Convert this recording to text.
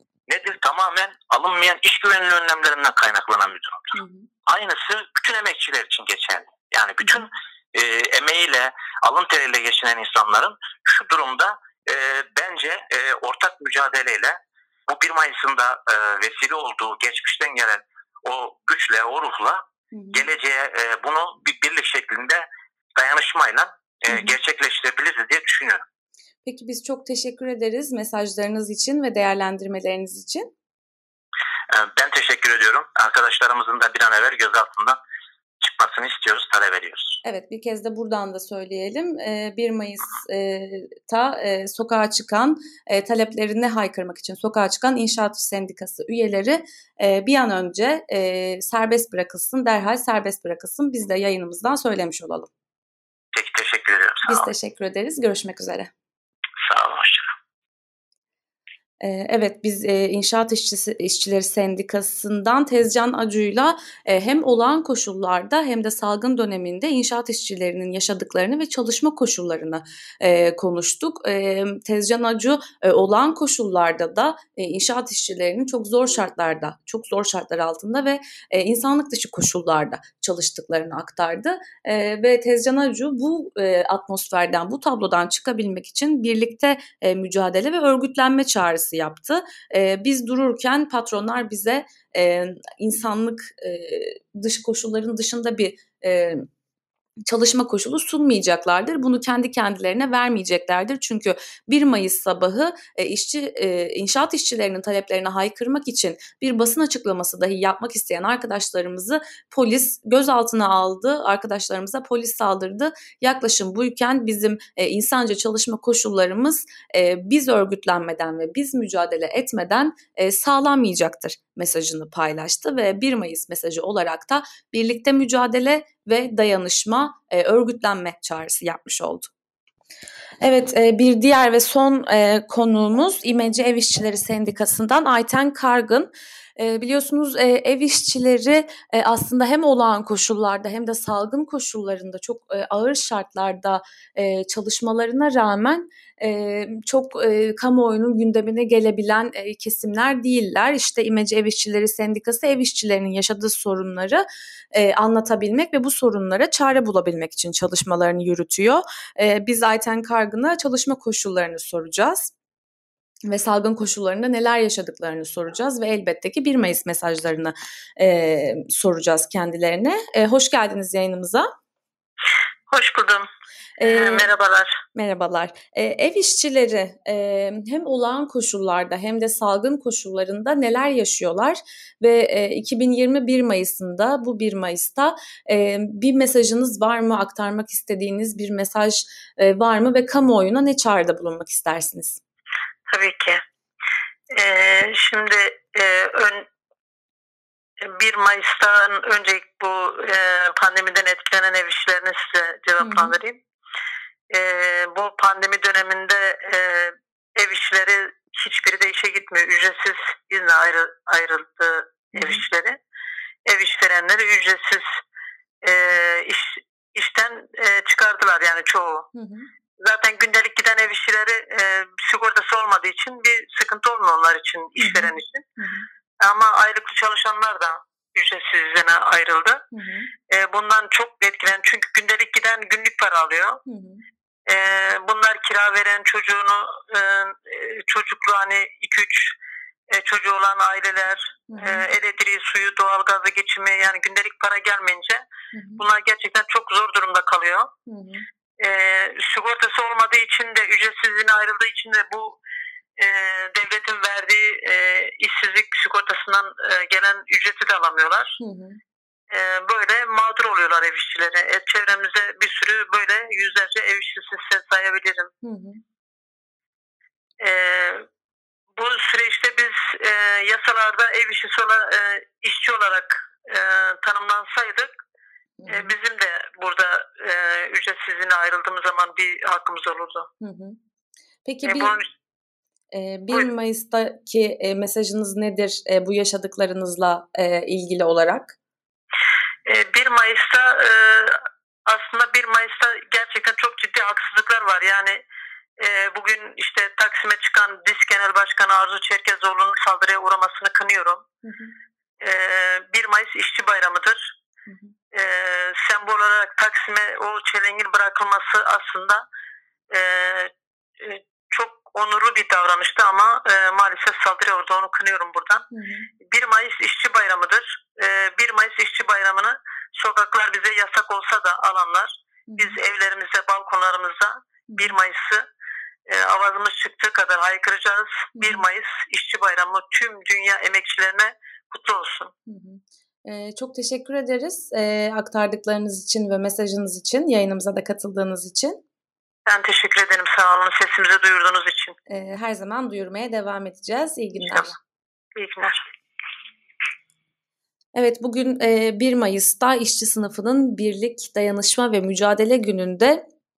nedir? Tamamen alınmayan iş güvenliği önlemlerinden kaynaklanan bir durumdur. Aynısı bütün emekçiler için geçerli. Yani bütün e, emeğiyle, alın teriyle geçinen insanların şu durumda e, bence e, ortak mücadeleyle bu 1 Mayıs'ın da e, vesile olduğu geçmişten gelen o güçle, o ruhla geleceğe e, bunu bir birlik şeklinde dayanışmayla e, gerçekleştirebiliriz diye düşünüyorum. Peki biz çok teşekkür ederiz mesajlarınız için ve değerlendirmeleriniz için. E, ben teşekkür ediyorum. Arkadaşlarımızın da bir an evvel gözaltından çıkmasını istiyoruz, talep ediyoruz. Evet bir kez de buradan da söyleyelim. 1 Mayıs'ta sokağa çıkan taleplerini haykırmak için sokağa çıkan İnşaat Sendikası üyeleri bir an önce serbest bırakılsın, derhal serbest bırakılsın. Biz de yayınımızdan söylemiş olalım. Peki teşekkür. Sağ Biz teşekkür ederiz. Görüşmek üzere. Hoşçakalın. Evet biz İnşaat İşçisi, İşçileri Sendikası'ndan Tezcan Acu'yla hem olağan koşullarda hem de salgın döneminde inşaat işçilerinin yaşadıklarını ve çalışma koşullarını konuştuk. Tezcan Acu olağan koşullarda da inşaat işçilerinin çok zor şartlarda, çok zor şartlar altında ve insanlık dışı koşullarda çalıştıklarını aktardı. Ve Tezcan Acu bu atmosferden, bu tablodan çıkabilmek için birlikte mücadele ve örgütlenme çağrısı yaptı. E, biz dururken patronlar bize e, insanlık e, dış koşulların dışında bir e, çalışma koşulu sunmayacaklardır. Bunu kendi kendilerine vermeyeceklerdir. Çünkü 1 Mayıs sabahı e, işçi e, inşaat işçilerinin taleplerine haykırmak için bir basın açıklaması dahi yapmak isteyen arkadaşlarımızı polis gözaltına aldı. Arkadaşlarımıza polis saldırdı. Yaklaşım buyken bizim e, insanca çalışma koşullarımız e, biz örgütlenmeden ve biz mücadele etmeden sağlanmayacaktır mesajını paylaştı ve 1 Mayıs mesajı olarak da birlikte mücadele ve dayanışma, e, örgütlenme çağrısı yapmış oldu. Evet e, bir diğer ve son e, konuğumuz İmece Ev İşçileri Sendikası'ndan Ayten Kargın. E, biliyorsunuz ev işçileri aslında hem olağan koşullarda hem de salgın koşullarında çok ağır şartlarda çalışmalarına rağmen çok kamuoyunun gündemine gelebilen kesimler değiller. İşte İmece Ev İşçileri Sendikası ev işçilerinin yaşadığı sorunları anlatabilmek ve bu sorunlara çare bulabilmek için çalışmalarını yürütüyor. biz Ayten Kargın'a çalışma koşullarını soracağız ve salgın koşullarında neler yaşadıklarını soracağız ve elbette ki 1 Mayıs mesajlarını e, soracağız kendilerine. E, hoş geldiniz yayınımıza. Hoş buldum. Ee, merhabalar. Merhabalar. Ee, ev işçileri e, hem olağan koşullarda hem de salgın koşullarında neler yaşıyorlar ve e, 2021 Mayıs'ında bu 1 Mayıs'ta e, bir mesajınız var mı aktarmak istediğiniz bir mesaj e, var mı ve kamuoyuna ne çağrıda bulunmak istersiniz? Tabii ki. Ee, şimdi e, ön, 1 Mayıs'tan önce bu e, pandemiden etkilenen ev işlerini size cevaplandırayım. E, bu pandemi döneminde e, ev işleri hiçbiri de işe gitmiyor. Ücretsiz izne ayrı, ayrıldı ev işleri. Ev işverenleri ücretsiz e, iş işten e, çıkardılar yani çoğu. Hı hı. Zaten gündelik giden ev işçileri e, sigortası olmadığı için bir sıkıntı olmuyor onlar için, işveren için. Hı hı. Ama aylıklı çalışanlar da ücretsiz izine ayrıldı. E, bundan çok etkilen çünkü gündelik giden günlük para alıyor. E, bunlar kira veren çocuğunu e, çocuklu hani 2-3 e, çocuğu olan aileler, hı hı. E, elektriği, suyu, doğalgazı geçimi yani gündelik para gelmeyince hı hı. bunlar gerçekten çok zor durumda kalıyor. Hı hı e, sigortası olmadığı için de ücretsizliğine ayrıldığı için de bu e, devletin verdiği e, işsizlik sigortasından e, gelen ücreti de alamıyorlar. Hı hı. E, böyle mağdur oluyorlar ev işçileri. E, çevremizde bir sürü böyle yüzlerce ev işçisi sayabilirim. Hı hı. E, bu süreçte biz e, yasalarda ev işçisi olarak, e, işçi olarak e, tanımlansaydık e, bizim de burada e, ücretsiz izine ayrıldığımız zaman bir hakkımız olurdu. Hı hı. Peki e, bir, bunun, e, 1 Mayıs'taki e, mesajınız nedir e, bu yaşadıklarınızla e, ilgili olarak? 1 Mayıs'ta aslında 1 Mayıs'ta gerçekten çok ciddi haksızlıklar var. Yani bugün işte Taksim'e çıkan DİS Genel Başkanı Arzu Çerkezoğlu'nun saldırıya uğramasını kınıyorum. Hı hı. 1 Mayıs işçi bayramıdır. Hı hı. Sembol olarak Taksim'e o çelengin bırakılması aslında çok onurlu bir davranıştı ama e, maalesef saldırı orada onu kınıyorum buradan. Hı hı. 1 Mayıs işçi bayramıdır. E, 1 Mayıs işçi bayramını sokaklar bize yasak olsa da alanlar hı hı. biz evlerimizde balkonlarımızda 1 Mayıs'ı e, avazımız çıktığı kadar haykıracağız. 1 Mayıs işçi bayramı tüm dünya emekçilerine kutlu olsun. Hı hı. Ee, çok teşekkür ederiz e, aktardıklarınız için ve mesajınız için, yayınımıza da katıldığınız için. Ben teşekkür ederim sağ olun sesimizi duyurduğunuz için. Ee, her zaman duyurmaya devam edeceğiz. İyi günler. İyi günler. Evet bugün 1 Mayıs'ta işçi sınıfının birlik, dayanışma ve mücadele gününde